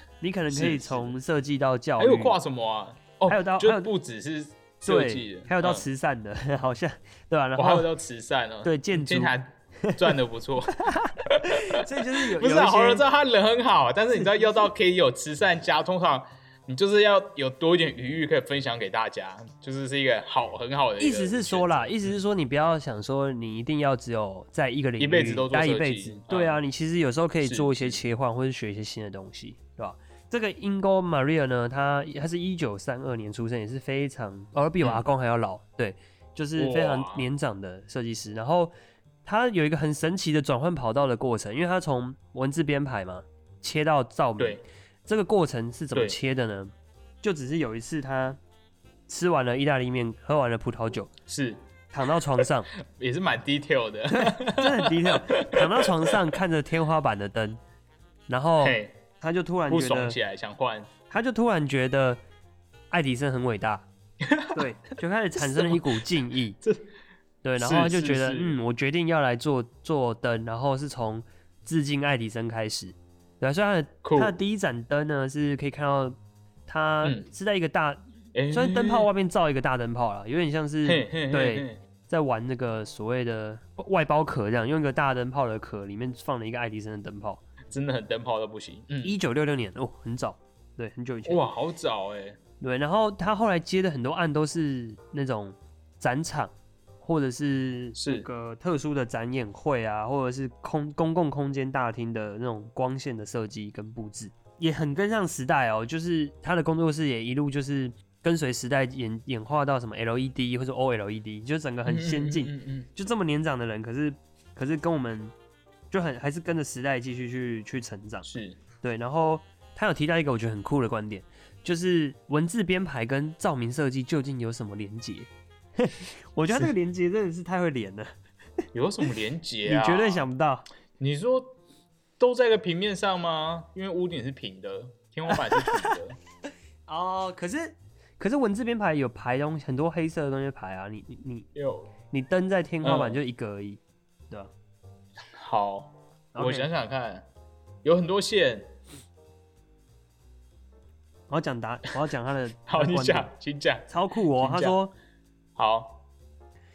你可能可是以是从设计到教还育，有挂什么啊？哦，还有到还就有不只是设计对的，，还有到嗯，慈善的， 好像对吧、然我还有后到慈善哦，，对建筑天，台赚的不错， 所以就是有不是有啊，一黄仁些知道他人很好，啊但是你知道要到可以有慈善家，通常你就是要有多一点余裕可以分享给大家，就是是一个好很好的一个意选择，嗯思是说啦，意思是说你不要想说你一定要只有在一个领域一辈子都做待一设辈计子嗯，对啊，你其实有时候可以是做一些是切换或者学一些新的东西，对吧？这个 Ingo Maria 呢，他他是一九三二年出生，也是非常，而比我阿公还要老，对，就是非常嗯哇年长的设计师。然后他有一个很神奇的转换跑道的过程，因为他从文字编排嘛，切到照明对，，这个过程是怎么对切的呢？就只是有一次他吃完了意大利面，喝完了葡萄酒，是躺到 床上，也是蛮 detail 的。真的很低调，躺到床上看着天花板的灯，然后嘿，他就突然不哦觉爽得起来想换，他就突然觉得爱迪生很 伟大，对，就开始产生了一股敬意这。对，然是后他就觉是得，是嗯，我决定要来做做灯，然后是从致敬爱迪生开始。对啊，所以他的酷他的第一盏灯呢，是可以看到他嗯是在一个大，哎，虽然灯泡外面罩一个大灯泡啦，有点像嘿，是嘿嘿对嘿在玩那个所谓的外包壳这样，用一个大灯泡的壳里面放了一个爱迪生的灯泡。真的很灯泡都不行。嗯，一九六六年哦，很早，对，很久以前。哇，好早哎，对，然后他后来接的很多案都是那种展场，或者是是那个特殊的展演会啊，或者是空公共空间大厅的那种光线的设计跟布置，也很跟上时代哦。就是他的工作室也一路就是跟随时代演演化到什么 LED 或者 OLED，就 E 整个很先进。嗯嗯嗯，就这么年长的人，可是可是跟我们就很还是跟着时代继续去去成长嗯。是对，然后他有提到一个我觉得很酷的观点，就是文字编排跟照明设计究竟有什么连结？ 我觉得他这个连结真的是太会连了，有什么连接 你啊？绝对想不到。你说都在一个平面上吗？因为屋顶是平的，天花板是平 的。哦，可是可是文字编排有排东很多黑色的东西排啊，你你你有你灯在天花板嗯就一个而已，对吧、好，我 OK，想想看，有很多线。我要讲答，我要讲他的 他好，的你观点讲，请讲。超酷哦，请他讲说。好，